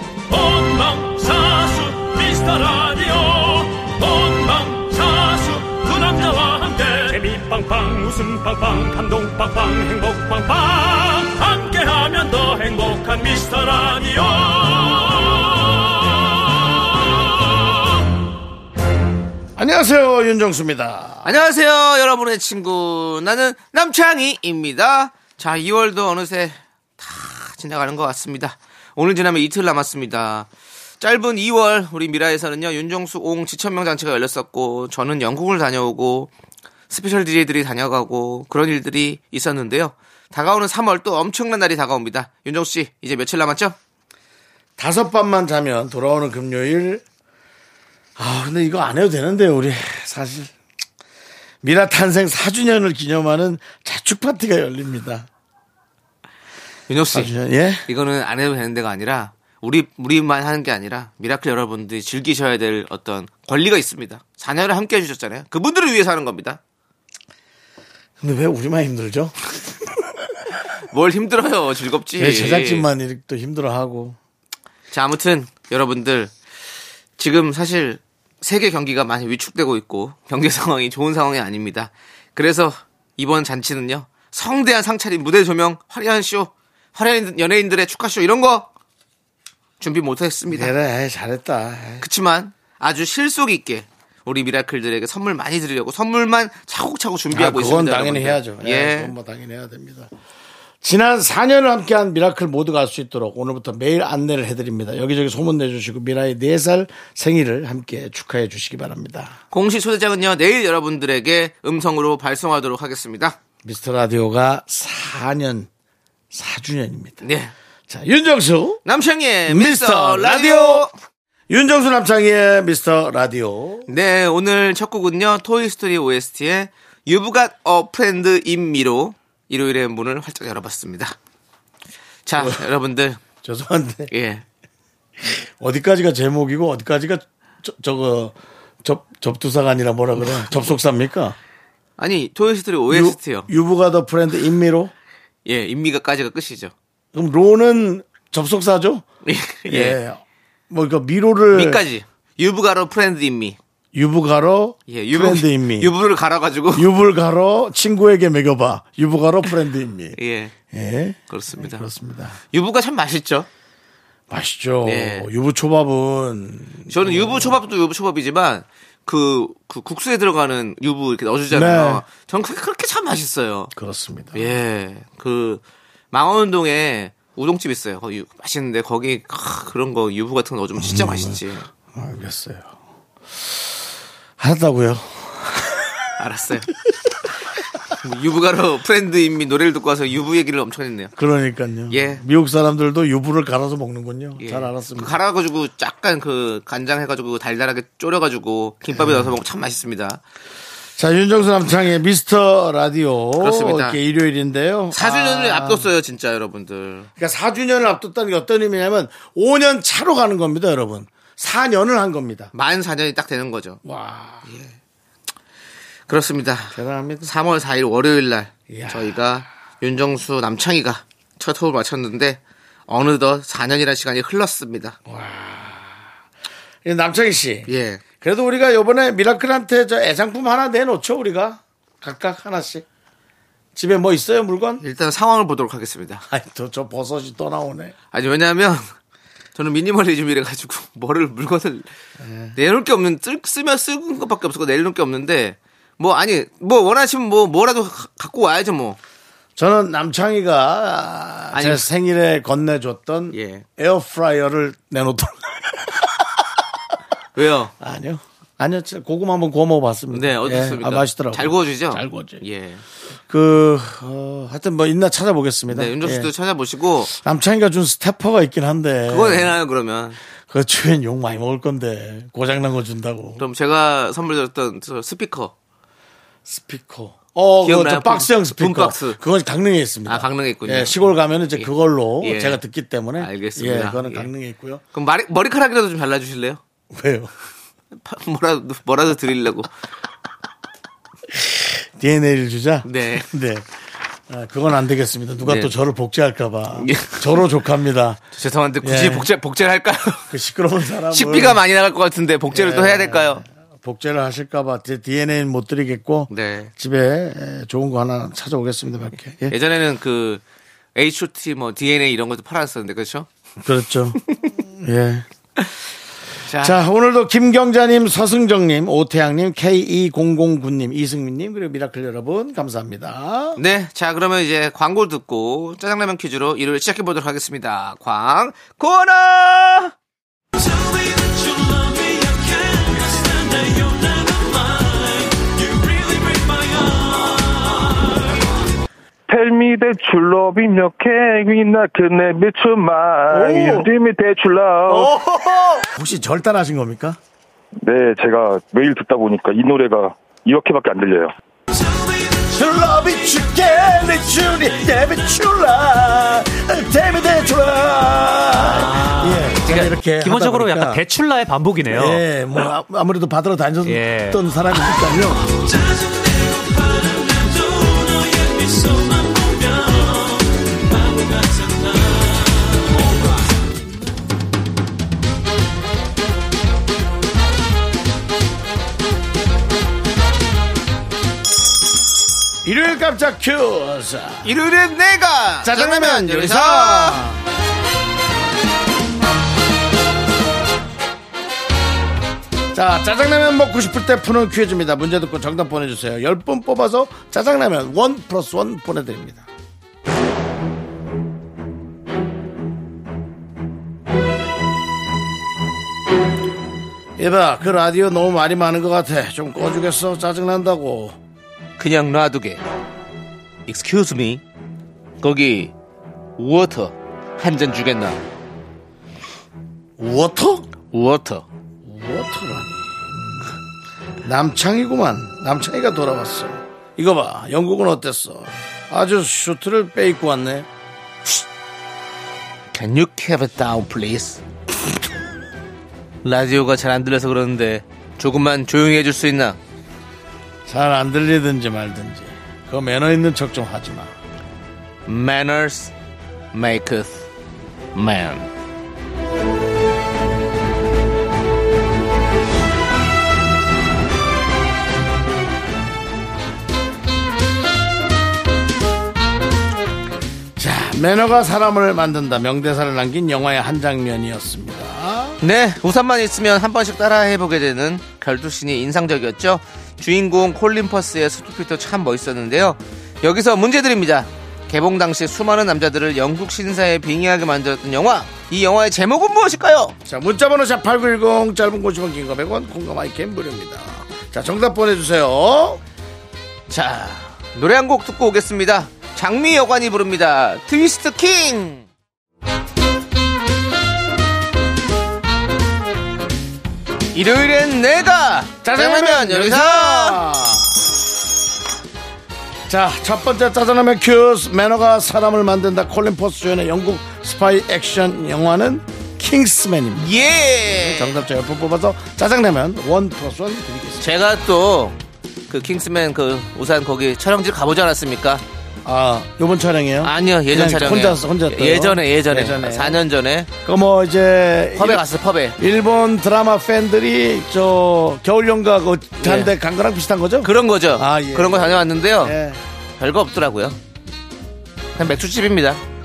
본방사수 미스터 라디오 본방사수 그 남자와 함께 재미 빵빵 웃음 빵빵 감동 빵빵 행복 빵빵 함께하면 더 행복한 미스터 라디오 안녕하세요 윤정수입니다. 안녕하세요, 여러분의 친구. 나는 남창희입니다. 자, 2월도 어느새 다 지나가는 것 같습니다. 오늘 지나면 이틀 남았습니다. 짧은 2월 우리 미라에서는요 윤정수 옹 지천명 잔치가 열렸었고 저는 영국을 다녀오고 스페셜 DJ들이 다녀가고 그런 일들이 있었는데요 다가오는 3월 또 엄청난 날이 다가옵니다 윤정수 씨 이제 며칠 남았죠? 다섯 밤만 자면 돌아오는 금요일. 아 근데 이거 안 해도 되는데 우리 사실 미라 탄생 4주년을 기념하는 자축 파티가 열립니다. 윤정수 씨 4주년 예. 이거는 안 해도 되는 데가 아니라 우리 우리만 하는 게 아니라 미라클 여러분들이 즐기셔야 될 어떤 권리가 있습니다. 4년을 함께 해주셨잖아요. 그분들을 위해서 하는 겁니다. 근데 왜 우리만 힘들죠? 뭘 힘들어요? 즐겁지. 왜 네, 제작진만 이렇게 또 힘들어하고 자 아무튼 여러분들 지금 사실 세계 경기가 많이 위축되고 있고 경제 상황이 좋은 상황이 아닙니다. 그래서 이번 잔치는요 성대한 상차림, 무대 조명, 화려한 쇼, 화려한 연예인들의 축하 쇼 이런 거 준비 못했습니다. 내가 에이, 잘했다. 에이. 그치만 아주 실속 있게 우리 미라클들에게 선물 많이 드리려고 선물만 차곡차곡 아, 준비하고 그건 있습니다. 당연히 해야죠. 여러분들. 예. 예. 그건 뭐 당연히 해야 됩니다. 지난 4년을 함께한 미라클 모두가 알 수 있도록 오늘부터 매일 안내를 해드립니다. 여기저기 소문 내주시고 미라의 4살 생일을 함께 축하해 주시기 바랍니다. 공식 초대장은요 내일 여러분들에게 음성으로 발송하도록 하겠습니다. 미스터 라디오가 4년, 4주년입니다. 네. 자, 윤정수. 남창의 미스터 미스터 라디오. 라디오. 윤정수 남창희의 미스터 라디오. 네 오늘 첫 곡은요 토이스토리 OST의 유부갓 어프렌드 임미로 일요일에 문을 활짝 열어봤습니다. 자 어. 여러분들 죄송한데, 예 어디까지가 제목이고 어디까지가 저, 저거 접, 접두사가 아니라 뭐라 그래? 접속사입니까? 아니 토이스토리 OST요 유, 부가더 프렌드 임미로? 예 임미가까지가 끝이죠. 그럼 로는 접속사죠? 예, 뭐, 그, 미로를. 미까지 유부가로 프렌드 임미 유부가로. 예, 프렌드 임미. 유부를 갈아가지고. 유불가로 친구에게 먹여봐. 유부가로 프렌드 임미. 예, 예. 네, 그렇습니다. 그렇습니다. 유부가 참 맛있죠. 맛있죠. 예. 유부초밥은. 저는 유부 초밥도 유부 초밥이지만 그, 그 국수에 들어가는 유부 이렇게 넣어주잖아요. 네. 전 그게 그렇게 참 맛있어요. 그렇습니다. 예, 그 망원동에 우동집 있어요. 거기 유- 맛있는데 거기 크, 그런 거 유부 같은 거 넣어주면 진짜 맛있지. 알겠어요. 하다고요 알았어요. 뭐 유부가로 프렌드 임미 노래를 듣고 와서 유부 얘기를 엄청 했네요. 그러니까요. 예. 미국 사람들도 유부를 갈아서 먹는군요. 잘 알았습니다. 그 갈아가지고 약간 그 간장 해가지고 달달하게 졸여가지고 예. 김밥에 넣어서 먹으면 참 맛있습니다. 자, 윤정수 남창의 미스터 라디오. 그렇습니다. 이렇게 일요일인데요. 사주년을 아. 앞뒀어요, 진짜 여러분들. 그러니까 4주년을 앞뒀다는 게 어떤 의미냐면 5년 차로 가는 겁니다, 여러분. 4년을 한 겁니다. 만 4년이 딱 되는 거죠. 와, 그렇습니다. 대단합니다. 3월 4일 월요일 날 이야. 저희가 윤정수 남창희가 첫 호흡을 마쳤는데 어느덧 4년이라는 시간이 흘렀습니다. 어. 이 남창희 씨. 예. 그래도 우리가 요번에 미라클한테 저 애장품 하나 내놓죠, 우리가. 각각 하나씩. 집에 뭐 있어요, 물건? 일단 상황을 보도록 하겠습니다. 아이, 또 저 버섯이 또 나오네. 아니 왜냐하면 저는 미니멀리즘이라 가지고 뭐를 물건을 내놓을 게 없는 쓸, 쓰면 쓰는 것밖에 없었고 내놓을 게 없는데 뭐 아니 뭐 원하시면 뭐 뭐라도 가- 갖고 와야죠 뭐 저는 남창희가 아니. 제 생일에 건네줬던 예. 에어프라이어를 내놓도록. 왜요? 아니요. 아니요, 진짜 고구마 한번 구워 먹어봤습니다. 네 예, 어떻습니까? 아, 맛있더라고요. 네. 잘 구워주죠. 잘 구워줘요. 예. 그, 어, 하여튼 뭐 있나 찾아보겠습니다. 네 윤정 씨도 예. 찾아보시고 남창이가 준 스태퍼가 있긴 한데. 그건 해놔요 그러면. 그 주엔 욕 많이 먹을 건데. 고장난 거 준다고. 그럼 제가 선물 드렸던 저 스피커 스피커. 어, 그거 기억나요? 저 박스형 붐- 스피커. 붐박스. 그건 강릉에 있습니다. 아, 강릉에 있군요. 예, 시골 가면 이제 예. 그걸로 예. 제가 듣기 때문에. 알겠습니다. 예, 그거는 예. 강릉에 있고요. 그럼 머리, 머리카락이라도 좀 잘라주실래요? 왜요? 파- 뭐라도 뭐라도 드리려고 DNA를 주자. 네. 네. 아, 그건 안 되겠습니다. 누가 네. 또 저를 복제할까봐. 예. 저로 족합니다. 죄송한데 굳이 예. 복제 복제를 할까요? 그 시끄러운 사람. 식비가 많이 나갈 것 같은데 복제를 예. 또 해야 될까요? 복제를 하실까봐 제 DNA는 못 드리겠고. 네. 집에 에, 좋은 거 하나 찾아오겠습니다, 몇 개. 예. 예전에는 그 H.O.T. 뭐 DNA 이런 것도 팔았었는데 그렇죠? 그렇죠. 예. 자, 자, 오늘도 김경자님, 서승정님, 오태양님, K2009님, 이승민님, 그리고 미라클 여러분, 감사합니다. 네, 자 그러면 이제 광고 듣고 짜장라면 퀴즈로 일요일 시작해 보도록 하겠습니다. 광고나 Tell me that you love me, okay? We not gonna be too much. 오. Tell me that you love. 혹시 절 따라하신 겁니까? 네, 제가 매일 듣다 보니까 이 노래가 이렇게밖에 안 들려요. 예, 제가 이렇게 아, 기본적으로 하다 약간 보니까 대출라의 반복이네요. 예, 뭐 아- 아무래도 받으러 다녔던 예. 사람이니까요. 일요일 깜짝 큐스 일요일엔 내가 짜장라면 요리사. 요리사 자 짜장라면 먹고 싶을 때 푸는 퀴즈입니다 문제 듣고 정답 보내주세요 10분 뽑아서 짜장라면 원 플러스 원 보내드립니다 얘봐 그 라디오 너무 말이 많은 것 같아 좀 꺼주겠어 짜증난다고 그냥 놔두게. Excuse me. 거기 워터 한 잔 주겠나? 워터? 워터. 워터라니. 남창이구만. 남창이가 돌아왔어. 이거 봐. 영국은 어땠어? 아주 슈트를 빼입고 왔네. Can you keep it down, please? 라디오가 잘 안 들려서 그러는데 조금만 조용히 해줄 수 있나? 잘 안 들리든지 말든지. 그 매너 있는 척 좀 하지 마. Manners maketh man. 자, 매너가 사람을 만든다. 명대사를 남긴 영화의 한 장면이었습니다. 네, 우산만 있으면 한 번씩 따라해보게 되는 결투신이 인상적이었죠. 주인공 콜린 퍼스의 스투피터 참 멋있었는데요. 여기서 문제 드립니다. 개봉 당시 수많은 남자들을 영국 신사에 빙의하게 만들었던 영화. 이 영화의 제목은 무엇일까요? 자, 문자번호 샵8910 짧은 50원 긴거 100원 콩감 아이캔 무료입니다. 자, 정답 보내주세요. 자, 노래 한 곡 듣고 오겠습니다. 장미 여관이 부릅니다. 트위스트 킹! 일요일엔 내가 짜장라면 네, 여기서 자, 첫 번째 짜장라면 큐스 매너가 사람을 만든다 콜린 포스 주연의 영국 스파이 액션 영화는 킹스맨입니다. 예 네, 정답자 10분 뽑아서 짜장라면 원 플러스 원 드리겠습니다. 제가 또 그 킹스맨 그 우산 거기 촬영지 가보지 않았습니까? 아, 요번 촬영이에요? 아니요 예전 그냥 촬영 혼자 왔어, 혼자 왔어요? 예전에 예전에, 예전에. 4년 전에 그럼 뭐 이제 펍에 일- 갔어 펍에 일본 드라마 팬들이 저 겨울연가 그 한데 간 거랑 비슷한 거죠? 그런 거죠 아, 예. 그런 거 다녀왔는데요 예. 별거 없더라고요 그냥 맥주집입니다